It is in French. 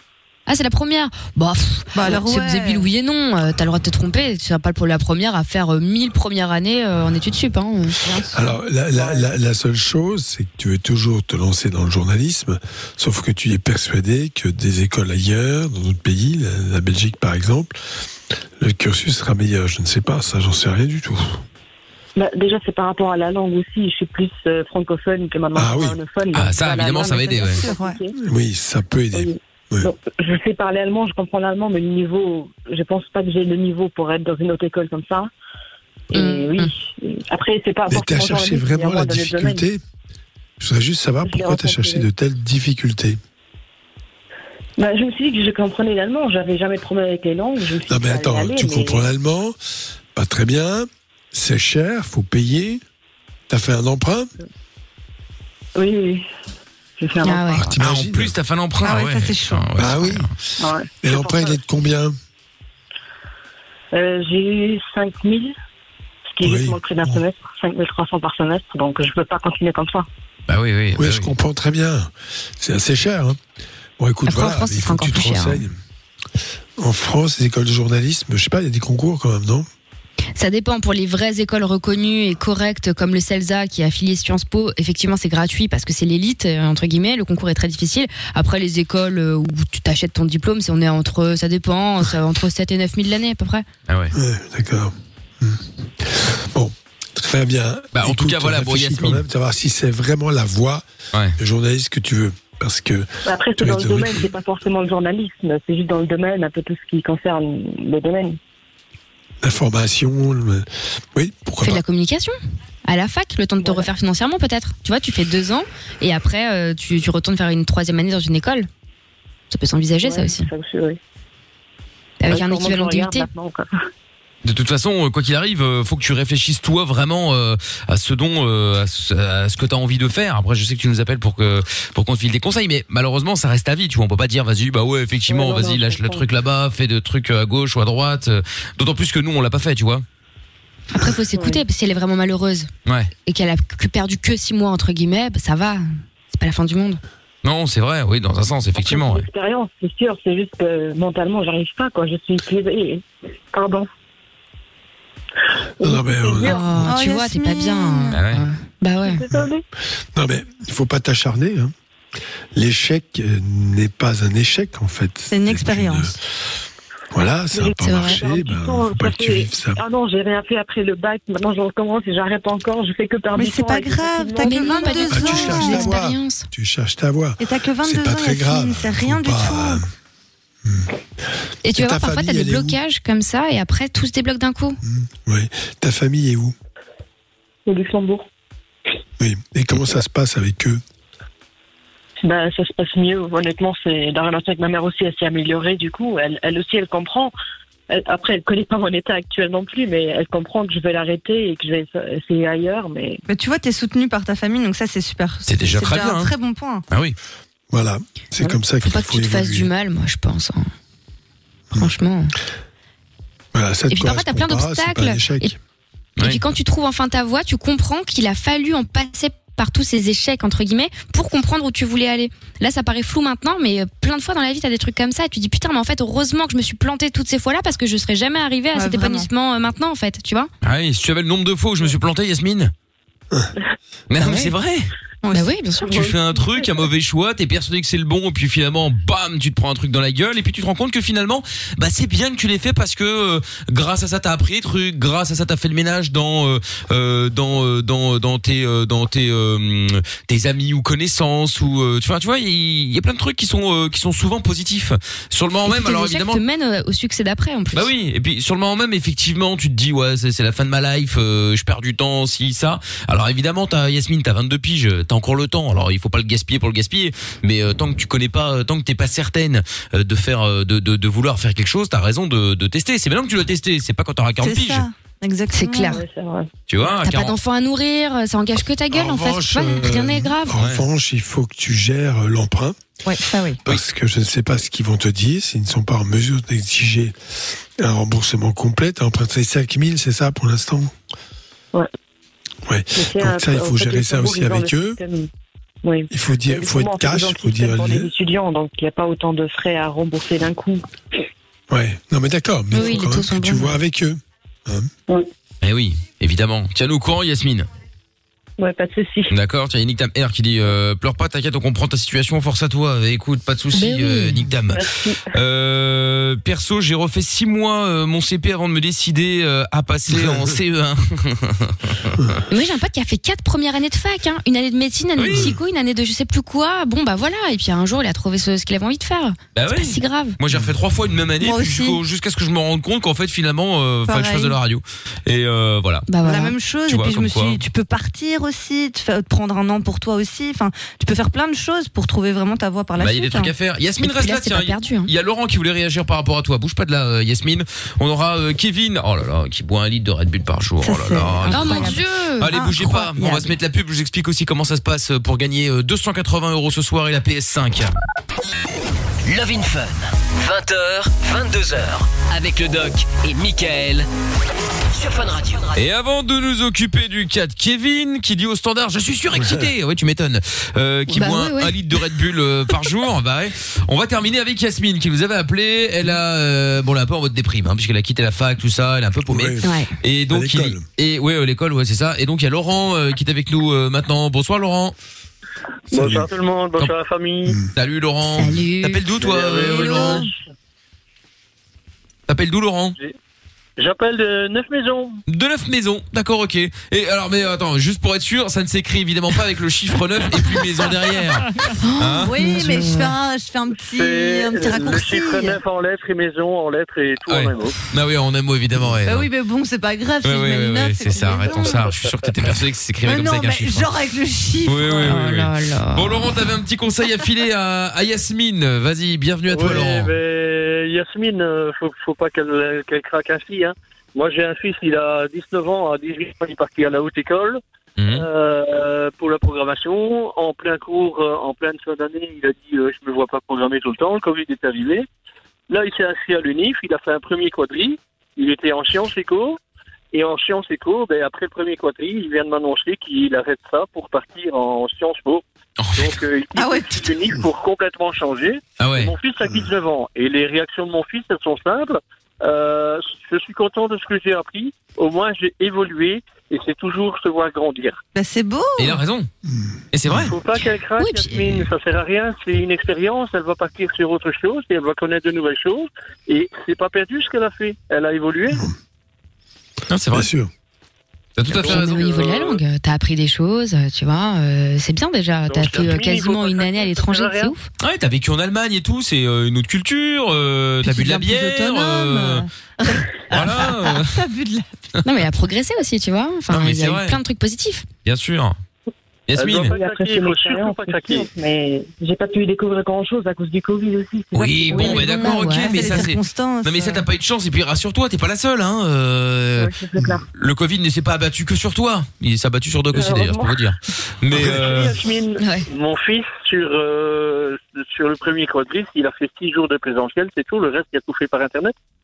Ah, c'est la première Bah, pff, Bah, alors, c'est ouais. débile, oui et non. Euh, T'as le droit de te tromper. Tu seras pas pour la première à faire euh, 1000 premières années euh, en études sup. Hein. Alors, la, la- la- la seule chose, c'est que tu veux toujours te lancer dans le journalisme, sauf que tu es persuadé que des écoles ailleurs, dans d'autres pays, la, la Belgique par exemple, le cursus sera meilleur. Je ne sais pas, ça, j'en sais rien du tout. Bah, déjà, c'est par rapport à la langue aussi. Je suis plus euh, francophone que maintenant Ah oui. germanophone. Ah, ça, évidemment, ça va aider, ouais. Sûr, ouais. Oui, ça peut aider. Oui. Donc, je sais parler allemand, je comprends l'allemand, mais le niveau, je pense pas que j'ai le niveau pour être dans une autre école comme ça. Et Mm. oui. Après, c'est pas. Mais t'as forcément dans cherché le but, vraiment mais la dans le domaine. difficulté Je voudrais juste savoir Je l'ai pourquoi t'as rencontré. cherché de telles difficultés. Bah, je me suis dit que je comprenais l'allemand. J'avais jamais de problème avec les langues. Je me suis Non dit, mais ça attends, allait aller, tu mais- comprends l'allemand Pas très bien. C'est cher, faut payer. T'as fait un emprunt Oui, oui. Je fais un Ah ouais. Ah, Ah, en t'imagines plus, t'as fait l'emprunt. Ah ouais, ça, c'est chaud. Putain, ouais, Ah c'est oui. vrai. Ouais. Et l'emprunt, il est de combien Euh, j'ai eu 5000, ce qui est Oui. justement le prix d'un Oh. semestre, 5300 par semestre, donc je peux pas continuer comme ça. Bah oui, oui. Oui, bah je oui. comprends très bien. C'est assez cher. hein. Bon, écoute, Après, en voilà, France, mais ce il sera faut que tu encore te plus cher, hein. renseignes. En France, les écoles de journalisme, je sais pas, il y a des concours quand même, non Ça dépend pour les vraies écoles reconnues et correctes comme le CELSA qui est affilié Sciences Po. Effectivement, c'est gratuit parce que c'est l'élite euh, entre guillemets. Le concours est très difficile. Après, les écoles euh, où tu t'achètes ton diplôme, c'est on est entre, ça dépend, ça, entre 7 et 9 000 l'année à peu près. Ah ouais. Ouais, d'accord. Hmm. Bon, très bien. Bah, en tout Écoute, cas, voilà, pour réfléchis Yasmine. quand même, savoir si c'est vraiment la voie Ouais. de journaliste que tu veux. Parce que, Bah, Après, c'est Oui, dans le oui. domaine, c'est pas forcément le journalisme, c'est juste dans le domaine, un peu tout ce qui concerne le domaine. l'information, le- oui, pourquoi Tu fais de pas. la communication à la fac, le temps de te Voilà. refaire financièrement peut-être. Tu vois, tu fais deux ans et après euh, tu, tu retournes faire une troisième année dans une école. Ça peut s'envisager ça Ouais, aussi, ça aussi, oui. avec Ouais, un sûrement que je équivalent regarde DUT. maintenant, quoi. De toute façon, euh, quoi qu'il arrive, euh, faut que tu réfléchisses toi vraiment euh, à ce dont, euh, à ce, à ce que t'as envie de faire. Après, je sais que tu nous appelles pour que pour qu'on te file des conseils, mais malheureusement, ça reste à vie. Tu vois, on peut pas dire, vas-y, bah ouais, effectivement, Ouais, non, vas-y, non, lâche je le comprends. truc là-bas, fais de trucs à gauche ou à droite. euh, D'autant plus que nous, on l'a pas fait, tu vois. Après, faut s'écouter parce que si elle est vraiment malheureuse Ouais. et qu'elle a que- perdu que six mois entre guillemets, bah, ça va. C'est pas la fin du monde. Non, c'est vrai. Oui, dans un sens, effectivement. C'est ouais. une expérience, c'est sûr, c'est juste que mentalement, j'arrive pas, quoi. Je suis épuisée. Pardon. Non, non, mais, euh, Oh, tu Oh, vois, t'es pas Yasmine. bien. Ah ouais. Bah ouais. Désolée. non, mais il faut pas t'acharner. hein. L'échec euh, n'est pas un échec, en fait. C'est une expérience. Euh, Voilà, ça n'a Oui, pas c'est vrai. marché. Alors, Il du temps, faut pas ça que tu fait- vives ça. Ah non, j'ai rien fait après le bac. Maintenant, je recommence et j'arrête encore. Je fais que perdre Mais du c'est temps pas avec le grave, confinement. t'as Mais que non, pas du 22 tout. ans. Ah, tu cherches une la voix. expérience. Tu cherches ta voie. Et t'as que 22 C'est pas ans, très grave. Yasmine, c'est Faut rien du pas- tout. Et tu Et vas ta voir, parfois, t'as famille, des elle est où blocages comme ça et après, tout se débloque d'un coup. Oui. Ta famille est où Au Mm. Luxembourg. Oui. Et comment ça se passe avec eux Bah, ça se passe mieux. Honnêtement, c'est la relation avec ma mère aussi, elle s'est améliorée. Du coup, elle, elle aussi, elle comprend. Elle- après, elle connaît pas mon état actuel non plus, mais elle comprend que je vais l'arrêter et que je vais essayer ailleurs. Mais Mais Bah, tu vois, t'es soutenu par ta famille, donc ça, c'est super. C'est déjà très bien, un hein. très bon point. Ah oui. Voilà. C'est comme ça Faut qu'il faut, pas que tu te fasses évoluer. Hmm. du mal, moi, je pense. hein. Franchement. Voilà, ça Et te puis parfois, t'as plein correspond pas, c'est pas un d'obstacles. échec. Et Ouais. puis quand tu trouves enfin ta voie, tu comprends qu'il a fallu en passer par tous ces échecs entre guillemets pour comprendre où tu voulais aller. Là ça paraît flou maintenant mais euh, plein de fois dans la vie t'as des trucs comme ça et tu dis putain mais en fait heureusement que je me suis planté toutes ces fois-là parce que je serais jamais arrivé à Ouais, cet vraiment. épanouissement euh, maintenant en fait, tu vois Ah oui, si tu avais le nombre de fois où je me suis planté, Yasmine. Ah Mais Ah non, mais c'est vrai. Bah oui, bien sûr. Tu fais un truc, un mauvais choix, t'es persuadé que c'est le bon, et puis finalement, bam, tu te prends un truc dans la gueule, et puis tu te rends compte que finalement, bah c'est bien que tu l'aies fait parce que euh, grâce à ça t'as appris des trucs, grâce à ça t'as fait le ménage dans euh, euh, dans euh, dans dans tes euh, dans tes euh, hum, tes amis ou connaissances ou euh, tu vois tu vois il il y, a plein de trucs qui sont euh, qui sont souvent positifs sur le moment Et même tous tes alors échecs évidemment te mènent euh, au succès d'après en plus. bah oui, et puis sur le moment même, effectivement, tu te dis ouais, c'est c'est la fin de ma life, euh, je perds du temps, si ça. Alors évidemment, t'as Yasmine, t'as 22 piges, euh, t'as encore le temps. Alors il faut pas le gaspiller pour le gaspiller, mais euh, tant que tu connais pas, euh, tant que t'es pas certaine euh, de faire, euh, de, de, de vouloir faire quelque chose, t'as raison de, de tester. C'est maintenant que tu dois tester. C'est pas quand t'auras 40 C'est piges, ça, exactement. C'est clair. ouais, c'est vrai. tu vois. T'as à pas 40 d'enfant à nourrir, euh, ça engage que ta gueule en, fait. revanche, Tu vois, euh, rien n'est grave. En Ouais. revanche, il faut que tu gères euh, l'emprunt Ouais, ça oui. parce que je ne sais pas ce qu'ils vont te dire. S'ils ne sont pas en mesure d'exiger un remboursement complet, t'as emprunté 5000, c'est ça pour l'instant Ouais. Ouais. Mais c'est Donc un- ça, il en faut fait, gérer ça Luxembourg, aussi ils ont avec le eux. système- Oui. Il faut dire, faut être cash, il faut dire. pour les les- étudiants, donc il n'y a pas autant de frais à rembourser d'un coup. Ouais. Non, mais d'accord, mais Oui, il les faut quand taux même sont que tu bons. vois avec eux. Eh oui, évidemment. Tiens-nous au courant, Yasmine. Ouais, pas de souci. D'accord, tiens, il y a Nick Tam R qui dit euh, pleure pas, t'inquiète, on comprend ta situation, force à toi. Euh, Écoute, pas de souci, Ben oui. euh, Nick Tam. Merci. Euh, perso, j'ai refait six mois euh, mon CP avant de me décider euh, à passer en E CE1. Mais Moi, j'ai un pote qui a fait quatre premières années de fac, hein. une année de médecine, une année de psycho, une année de je sais plus quoi. Bon, bah voilà. Et puis un jour, il a trouvé ce, ce qu'il avait envie de faire. bah C'est pas si grave. Moi j'ai refait trois fois une même année Moi puis aussi. jusqu'au- jusqu'à ce que je me rende compte qu'en fait finalement euh, fallait que je fasse de la radio. Et euh, voilà. Bah voilà. La même chose, Tu et vois, puis je comme me suis quoi. dit, tu peux partir aussi, te, fa- te prendre un an pour toi aussi, enfin, tu peux faire plein de choses pour trouver vraiment ta voie par la Bah, il y a suite. des trucs hein. à faire. Et Yasmine puis reste là, là, c'est pas tiens. il- perdu. hein. Il y a Laurent qui voulait réagir par rapport à toi. Bouge pas de là, euh, Yasmine. On aura euh, Kevin. Oh là là, qui boit un litre de Red Bull par jour. Ça, oh c'est là là. Oh mon Incroyable. dieu. Allez, bougez pas. On va Incroyable. se mettre la pub. Je vous explique aussi comment ça se passe pour gagner euh, 280 euros ce soir et la PS5. Love in Fun, 20h, 22h, avec le doc et Michael sur Fun Radio. Et avant de nous occuper du cas de Kevin, qui dit au standard, je suis surexcité. Ouais, tu m'étonnes. Euh, qui Bah boit ouais, ouais. un litre de Red Bull euh, par jour. Bah ouais. On va terminer avec Yasmine, qui vous avait appelé. Elle a, euh, bon, elle est un peu en mode déprime, hein, puisqu'elle a quitté la fac, tout ça. Elle est un peu paumée. Ouais. Ouais. Et donc l'école. il- et ouais euh, l'école ouais c'est ça et donc il y a Laurent euh, qui est avec nous euh, maintenant bonsoir Laurent Bonsoir tout le monde, bonsoir la famille. salut Laurent Salut. t'appelles d'où toi Mm. Salut, euh, Hello. Laurent t'appelles d'où Laurent J'appelle de Neuf Maisons. de neuf maisons d'accord ok et alors mais euh, attends juste pour être sûr ça ne s'écrit évidemment pas avec le chiffre 9 et puis maison derrière Hein Oui, Mon mais Dieu. je fais un, je fais un petit, C'est un petit le raccourci. chiffre 9 en lettres et maison en lettres et tout Ah ouais. en un mot. ah oui en un mot évidemment ouais, Bah non. oui, mais bon, c'est pas grave. si Ouais, je ouais, mets ouais, une ouais, note, c'est ça une arrêtons note. ça je suis sûr que t'étais persuadé que ça s'écrivait Mais comme Bah non, ça avec un mais chiffre hein. genre avec le chiffre. Oui, oui, oui, Oh oui. là là. Bon Laurent, t'avais un petit conseil à filer à, à Yasmine. Vas-y, bienvenue à toi Oui, ben, Laurent. mais Yasmine, euh, faut, faut pas qu'elle qu'elle craque ainsi. Hein. Moi, j'ai un fils, il a 19 ans, à 18 ans, il est parti à la haute école Mhm. euh, pour la programmation. En plein cours, euh, en pleine fin d'année, il a dit euh, Je me vois pas programmer tout le temps, le Covid est arrivé. Là, il s'est inscrit à l'UNIF, il a fait un premier quadri, il était en sciences éco. Et en sciences éco, ben, après le premier quadri, il vient de m'annoncer qu'il arrête ça pour partir en sciences po. Oh, Donc, euh, il quitte Ah ouais, l'UNIF pour complètement changer. Ah ouais. Mon fils a 19 ans et les réactions de mon fils, elles sont simples. Euh, je suis content de ce que j'ai appris. Au moins, j'ai évolué et c'est toujours se voir grandir. Bah, c'est beau. Et il a raison. Et c'est vrai. Faut pas qu'elle craque, Oui, puis- Yasmine. Ça sert à rien. C'est une expérience. Elle va partir sur autre chose et elle va connaître de nouvelles choses. Et c'est pas perdu ce qu'elle a fait. Elle a évolué. Non, c'est Bien vrai. sûr. T'as tout à Puis fait T'as même raison. au niveau de la langue, t'as appris des choses, tu vois, euh, c'est bien déjà. T'as Donc, fait euh, Yasmine, quasiment il faut une pas année à faire l'étranger, ça, ça c'est sert à ouf. Ouais, t'as vécu en Allemagne et tout, c'est euh, une autre culture, euh, t'as Puis bu de la tu deviens bière, plus autonome. euh, Ah, voilà. euh, T'as bu de la. Non mais elle a progressé aussi, tu vois. Enfin, Non, mais il y a c'est eu vrai. plein de trucs positifs. bien sûr. Elle Yasmine. doit Après, c'est Faut une surtout expérience, Ah, pas c'est craquer. sûr, mais j'ai pas pu découvrir grand chose à cause du Covid aussi. c'est ça qui Oui, est bon, dommage. bah d'accord, ok, ouais, mais c'est ça les c'est. circonstances. Non mais ça t'as pas eu de chance et puis rassure-toi, t'es pas la seule. Hein. euh, Ouais, c'est très clair. Le Covid ne s'est pas abattu que sur toi, il s'est abattu sur Doc aussi d'ailleurs, c'est pour vous dire. Mais euh, Yasmine, Ouais. Mon fils, sur, euh, sur le premier quadrice, il a fait six jours de présentiel, c'est tout. Le reste, il a tout fait par Internet.